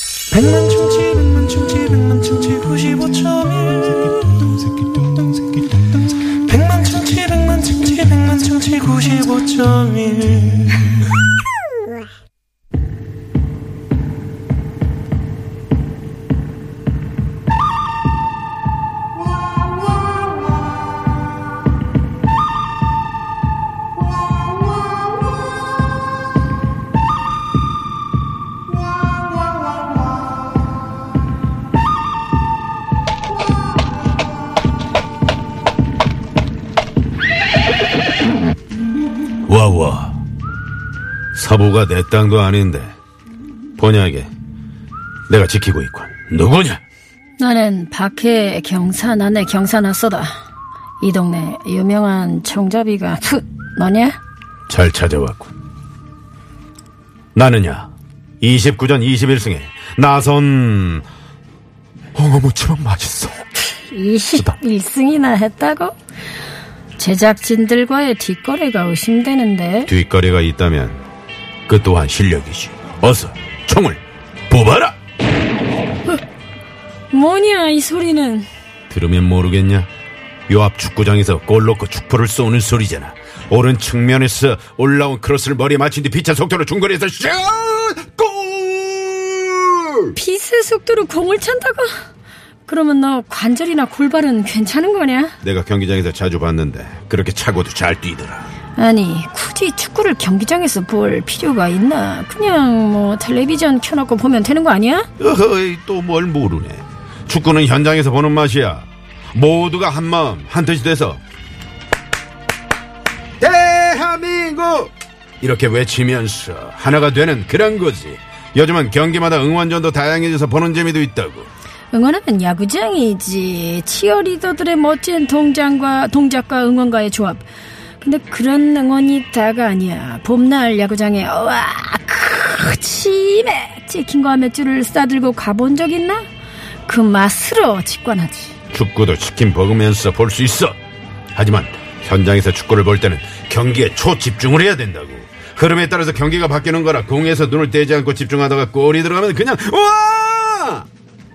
백만 충치 백만 충치 백만 충치 95.1 백만 충치 백만 충치 백만 충치 95.1 와와 사부가 내 땅도 아닌데 번약에 내가 지키고 있군 누구냐 나는 박해 경산 안에 경산아서다. 이 동네 유명한 총잡이가 풋 너냐? 잘 찾아왔군 나느냐 29전 21승에 나선 홍어무치만 맛있어 21승이나 했다고? 제작진들과의 뒷거래가 의심되는데 뒷거리가 있다면 그 또한 실력이지 어서 총을 뽑아라 뭐냐 이 소리는 들으면 모르겠냐? 요 앞 축구장에서 골 넣고 축포를 쏘는 소리잖아. 오른 측면에서 올라온 크로스를 머리에 맞힌 뒤 비차 속도로 중거리에서 슛! 골! 빛의 속도로 공을 찬다고? 그러면 너 관절이나 골발은 괜찮은 거냐? 내가 경기장에서 자주 봤는데 그렇게 차고도 잘 뛰더라. 아니 굳이 축구를 경기장에서 볼 필요가 있나? 그냥 뭐 텔레비전 켜놓고 보면 되는 거 아니야? 어허이 또 뭘 모르네. 축구는 현장에서 보는 맛이야. 모두가 한 마음 한 뜻이 돼서 대한민국 이렇게 외치면서 하나가 되는 그런 거지. 요즘은 경기마다 응원전도 다양해져서 보는 재미도 있다고. 응원하는 야구장이지 치어리더들의 멋진 동작과 동작과 응원가의 조합 근데 그런 응원이 다가 아니야 봄날 야구장에 와 크침에 찍힌 거 하며 줄을 싸들고 가본 적 있나? 그 맛으로 직관하지 축구도 치킨 먹으면서 볼 수 있어. 하지만 현장에서 축구를 볼 때는 경기에 초집중을 해야 된다고. 흐름에 따라서 경기가 바뀌는 거라 공에서 눈을 떼지 않고 집중하다가 골이 들어가면 그냥 우와!